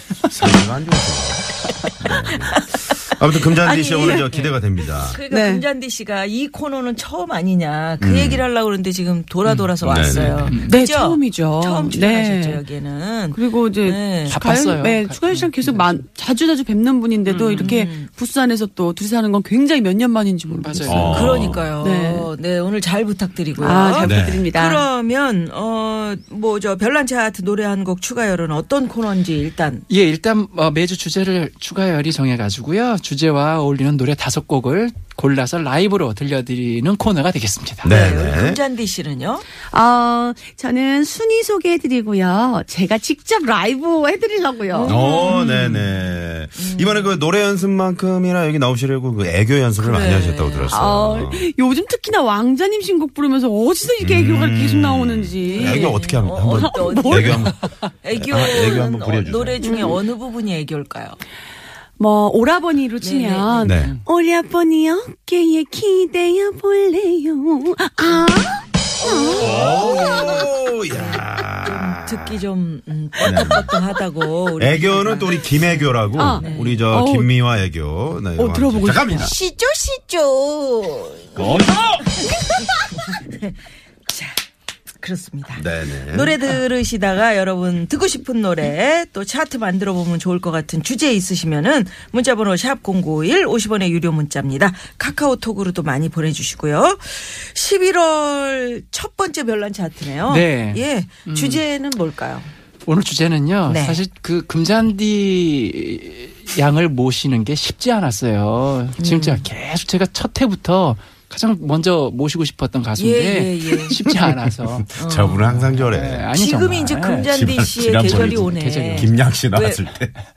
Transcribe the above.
상태가 안 좋아서. 네. 아무튼 금잔디 씨 아니, 오늘 예. 저 기대가 됩니다. 그러니까 네. 금잔디 씨가 이 코너는 처음 아니냐 그 얘기를 하려고 그러는데 지금 돌아 돌아서 왔어요. 네, 그죠? 처음이죠. 처음 네. 출연하셨죠 여기에는. 그리고 이제 네. 추가열- 바빴어요. 네, 추가열 씨랑 계속 만, 자주 자주 뵙는 음, 분인데도 이렇게 부스 안에서 또 둘이서 하는 건 굉장히 몇 년 만인지 모르겠어요. 맞아요. 어. 그러니까요. 네. 네. 오늘 잘 부탁드리고요. 아, 잘 네. 부탁드립니다. 그러면 어 뭐 저 별난 차트 노래 한 곡 추가열은 어떤 코너인지 일단 예, 일단 어, 매주 주제를 추가열이 정해가지고요. 주제와 어울리는 노래 다섯 곡을 골라서 라이브로 들려드리는 코너가 되겠습니다. 우리 네네. 금잔디 씨는요. 어, 저는 순위 소개해드리고요. 제가 직접 라이브 해드리려고요. 음. 어, 네네. 이번에 그 노래 연습만큼이나 여기 나오시려고 그 애교 연습을 많이 그래. 하셨다고 네. 아, 들었어요. 요즘 특히나 왕자님 신곡 부르면서 어디서 이렇게 애교가 음. 계속 나오는지. 음. 애교 어떻게 합니까? 한번 어, 뭘? 애교 한번 애교는 아, 애교 한번 어, 부려주세요. 노래 중에 음. 어느 부분이 애교일까요? 뭐 오라버니로 치면 네. 오라버니 어깨에 기대어 볼래요. 아, 오, 야. 듣기 좀 음, 뻣뻣하다고 우리 아. 네, 아, 애교는 또 우리 김애교라고 아, 우리 저 어우. 김미화 애교. 네, 어, 들어보고 잠깐만. 시조 시조 그렇습니다. 네네. 노래 들으시다가 여러분 듣고 싶은 노래 또 차트 만들어 보면 좋을 것 같은 주제 있으시면은 문자 번호 샵 0951 50원의 유료 문자입니다. 카카오톡으로도 많이 보내 주시고요. 11월 첫 번째 별난 차트네요. 네. 예. 주제는 뭘까요? 오늘 주제는요. 네. 사실 그 음. 금잔디 양을 모시는 게 쉽지 않았어요. 지금 제가 계속 제가 첫 해부터 가장 먼저 모시고 싶었던 가수인데 예, 예, 예. 쉽지 않아서 저분은 항상 저래. 어. 네, 아니, 지금이 정말. 이제 금잔디 네, 지난- 씨의 지난번에 계절이 저- 오네. 계절이 김양 씨 나왔을 때